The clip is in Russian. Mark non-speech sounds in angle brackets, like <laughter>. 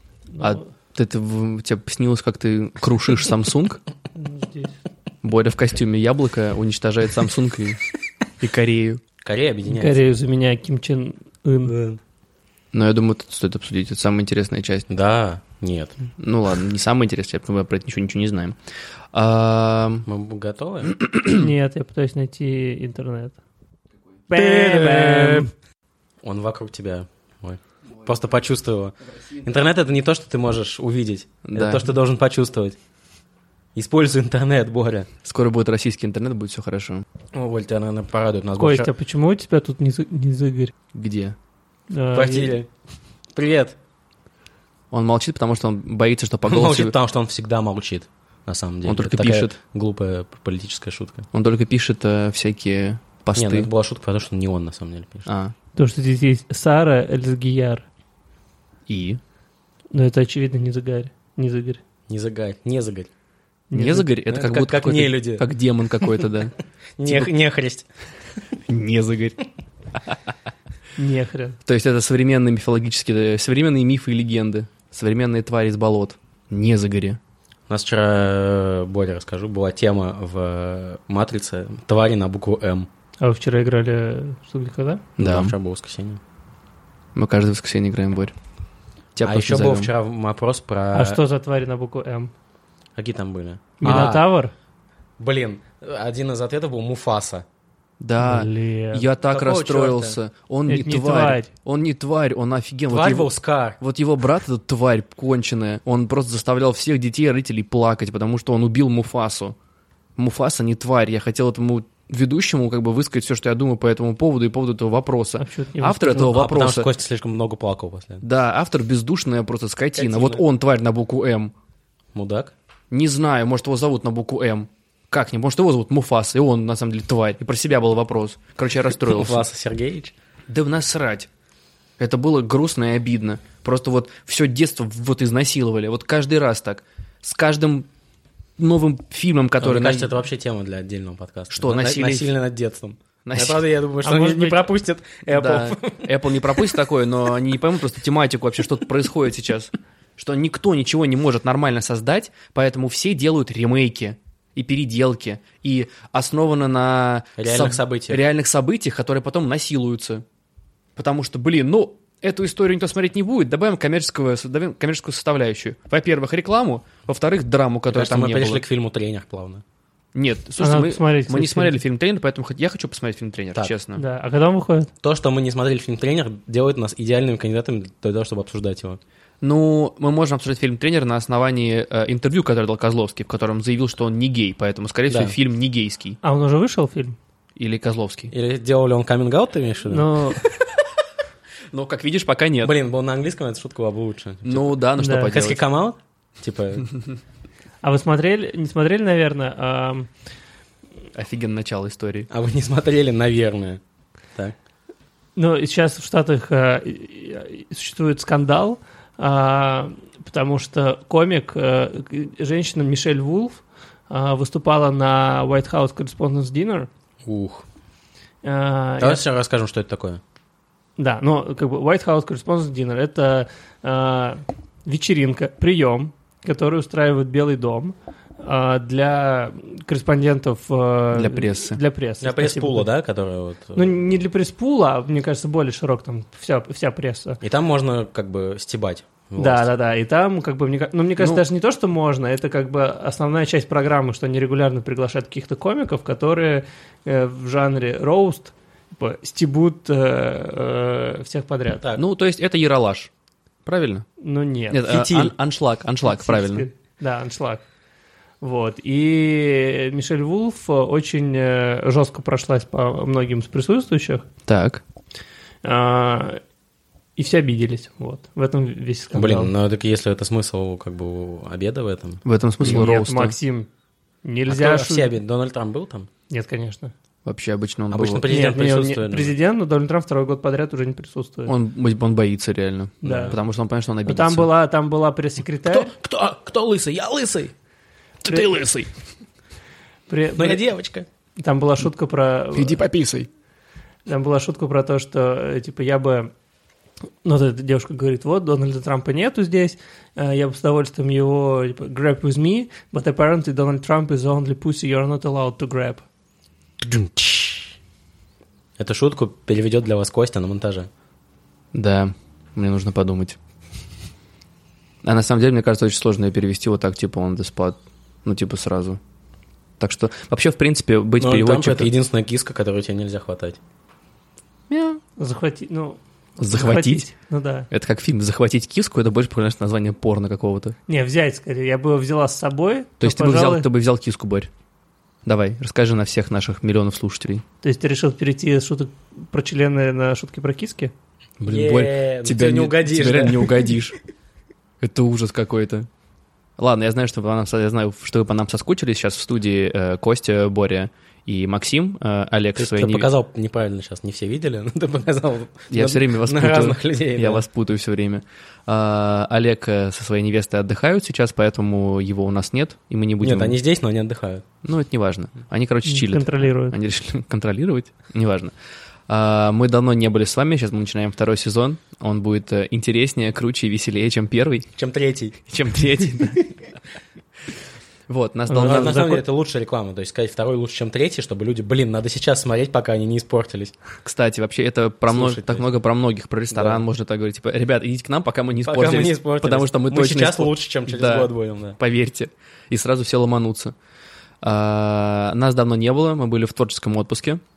А Ну, ты, ты, в- тебе снилось, как ты крушишь Samsung? Ну, здесь. Боря в костюме яблоко уничтожает Samsung и, и Корею. Корея объединяется. Корею за меня Ким Чен Ын. Но я думаю, тут стоит обсудить. Это самая интересная часть. Да, нет. Ну ладно, не самая интересная, потому что мы про это ничего, ничего не знаем. А, Мы б- готовы? <clears throat> Нет, я пытаюсь найти интернет. Бэм. Он вокруг тебя. Ой. Просто почувствовал. Интернет — это не то, что ты можешь увидеть. Да. Это то, что ты должен почувствовать. Используй интернет, Боря. скоро будет российский интернет, будет все хорошо. О, Воль, тебя, наверное, порадует. У нас Костя, больше а почему у тебя тут не, зы- не зыгорь? Где? А, в квартире. Привет. Он молчит, потому что он боится, что по Он молчит, голосу... потому что он всегда молчит, на самом деле. Он Это только такая пишет. глупая п- политическая шутка. Он только пишет э, Не, всякие ну посты. это была шутка, потому что не он, на самом деле, пишет. А, То, что здесь есть Сара Эльзгияр. и? Но это, очевидно, не зыгарь. Не зыгорь. Не загарь, не загарь. Не Незагарь? Ну, Это это как как- будто как какой-то- нелюди. Как демон <laughs> какой-то, да. Не, Типа- нехресть. Незагарь. Не хрен. То есть это современные мифологические, э, современные мифы и легенды. Современные твари из болот. Незагари. У нас вчера, э, Боря, расскажу, была тема в э, «Матрице» «Твари на букву М». Ну, А вы вчера играли в «Что, где, когда»? Да. Вчера было воскресенье. Мы каждое воскресенье играем, Борь. Тебя а просто еще был зовем. вчера вопрос про... А, что за тварь на букву М? Какие там были? А, Минотавр? блин, один из ответов был «Муфаса». Да. Блин. Я так Какого расстроился. Он не, Это не тварь. А. тварь. Он не тварь, он офигел. Вот «Тварь его- Волскар». Вот его брат, этот тварь конченая, он просто заставлял всех детей и родителей плакать, потому что он убил Муфасу. Муфаса не тварь. Я хотел этому ведущему как бы высказать все, что я думаю по этому поводу и по поводу этого А вопроса. чё ты не Автор высказал? этого А, потому вопроса... что Костя слишком много плакал после этого. Да, автор бездушная просто Скотина. скотина. Вот он тварь на букву М. Мудак. Не знаю, может его зовут на букву М. Как не? Может его зовут Муфас, и он на самом деле тварь. И про себя был вопрос. Короче, я расстроился. «Муфаса Сергеевич». Да в насрать. Это было грустно и обидно. Просто вот все детство вот изнасиловали. Вот каждый раз так. С каждым новым фильмом, который... Мне кажется, на- это вообще тема для отдельного подкаста. Что, На- на- насилие- Насилие над детством. Наси- Я, правда, я думаю, что А они может не быть- пропустят Apple. Да. Apple не пропустит такое, но они не поймут просто тематику вообще, что происходит сейчас. Что никто ничего не может нормально создать, поэтому все делают ремейки и переделки, и основано на Реальных соб- событиях. реальных событиях, которые потом насилуются. Потому что, блин, ну, эту историю никто смотреть не будет, добавим, коммерческого, добавим коммерческую составляющую. Во-первых, рекламу, во-вторых, драму, Мне которая кажется, там мы не перешли было. к фильму «Тренер» плавно. Нет, слушай, надо мы, посмотреть, мы не кстати, смотрели фильм. фильм «Тренер», поэтому хот- я хочу посмотреть фильм «Тренер», Так. честно. Да, а когда он выходит? То, что мы не смотрели фильм «Тренер», делает нас идеальными кандидатами для того, чтобы обсуждать его. Ну, мы можем обсуждать фильм «Тренер» на основании э, интервью, которое дал Козловский, в котором заявил, что он не гей, поэтому, скорее Да. всего, фильм не гейский. А он уже вышел фильм? Или Козловский. Или делал ли он каминг-аут, ты имеешь в виду? Ну, Но, как видишь, пока нет. Блин, был на английском, эта шутка была бы лучше. Ну да, ну что Да. поделать. Хэски камаут? Типа, <laughs> а вы смотрели, не смотрели, наверное, ам, Офигенно начало истории. а вы не смотрели, наверное. Так. ну, сейчас в Штатах а, и- и существует скандал, а, потому что комик, а, к- женщина Мишель Вулф а, выступала на White House Correspondence Dinner. Ух. а, Давай сейчас расскажем, что это такое. Да, но как бы White House Correspondence Dinner это э, вечеринка, прием, который устраивает Белый дом э, для корреспондентов... э, Для прессы. Для прессы. Для спасибо. пресс-пула, да, которая вот... э, Ну, не для пресс-пула, а, мне кажется, более широк там вся, вся пресса. И там можно как бы стебать. власть. Да, да, да. И там, как бы, мне, ка- ну, мне кажется, Ну- даже не то, что можно, это как бы основная часть программы, что они регулярно приглашают каких-то комиков, которые э, в жанре роуст типа, стебут э, э, всех подряд. Так. Ну, то есть это яролаж. Правильно? Ну, нет. Нет, а, фитиль. ан- аншлаг, аншлаг, правильно. Фактически. Да, аншлаг. Вот. И Мишель Вулф э, очень э, жестко прошлась по многим из присутствующих, Так. а, и все обиделись. Вот. В этом весь скандал. Блин, ну так если это смысл как бы обеда в этом. В этом смысл Нет, роуста. Максим, А нельзя... кто- шу- все обед- Дональд Трамп был там? Нет, конечно. Вообще обычно он Обычно был- президент Нет, не- не- присутствует. ну. президент, но Дональд Трамп второй год подряд уже не присутствует. Он, быть- он боится реально. Да. Потому что он понимает, что он Но обидится. там была, там была пресс-секретарь. Кто, кто, кто лысый? Я лысый. Ты лысый. Ну, При- Но я при- девочка. Там была шутка про... пописай. Там была шутка про то, что, э, типа, я бы Ну, вот эта девушка говорит, вот, Дональда Трампа нету здесь, э, я бы с удовольствием его, типа, grab with me, but apparently Donald Trump is the only pussy you're not allowed to grab. Эту шутку переведет для вас Костя на монтаже. Да, мне нужно подумать. А на самом деле, мне кажется, очень сложно ее перевести вот так, типа он the spot. Ну, типа сразу. Так что, вообще, в принципе, быть Но Трамп переводчиком... Ну, это единственная киска, которую тебе нельзя хватать. Мяу. Захватить, ну... Захватить? Ну да. Это как фильм «Захватить киску», это больше похоже на название порно какого-то. То Не, взять скорее. Я бы его взяла с собой. но, есть ты бы, Ну, пожалуй- взял, ты бы взял киску, Борь. Давай, расскажи на всех наших миллионов слушателей. То есть ты решил перейти с шуток про члены на шутки про киски? Блин, Е, Борь, ну тебя ты не угодишь, тебя да. реально <laughs> не угодишь. Это ужас какой-то. Ладно, я знаю, что вы по нам, со- я знаю, что вы по нам соскучились сейчас в студии э, Костя, Боря и Максим, э, Олег Ты, своей ты не- показал неправильно сейчас, не все видели, <laughs> но ты показал Я на- все время вас на путаю. разных людей. Я да. вас путаю все время. А, Олег э, со своей невестой отдыхают сейчас, поэтому его у нас нет, и мы не будем... Нет, они здесь, но они отдыхают. Ну, это не важно. Они, короче, чилят. Контролируют. Они решили <laughs> контролировать, неважно. А, Мы давно не были с вами, сейчас мы начинаем второй сезон. Он будет э, интереснее, круче и веселее, чем первый, Чем третий. чем третий. да. Вот, нас Ну, Ну, должна... на ладно, самом закон- деле это лучшая реклама. То есть сказать второй лучше, чем третий, чтобы люди, блин, надо сейчас смотреть, пока они не испортились. Кстати, вообще это про мно- Слушать, так то есть. много про многих, про ресторан, Да. можно так говорить. Типа, ребят, идите к нам, пока мы не Пока мы не испортились. испортились. Потому что мы точно сейчас испор- лучше, чем через Да. год будем, да. поверьте. И сразу все ломанутся. А, Нас давно не было, мы были в творческом отпуске.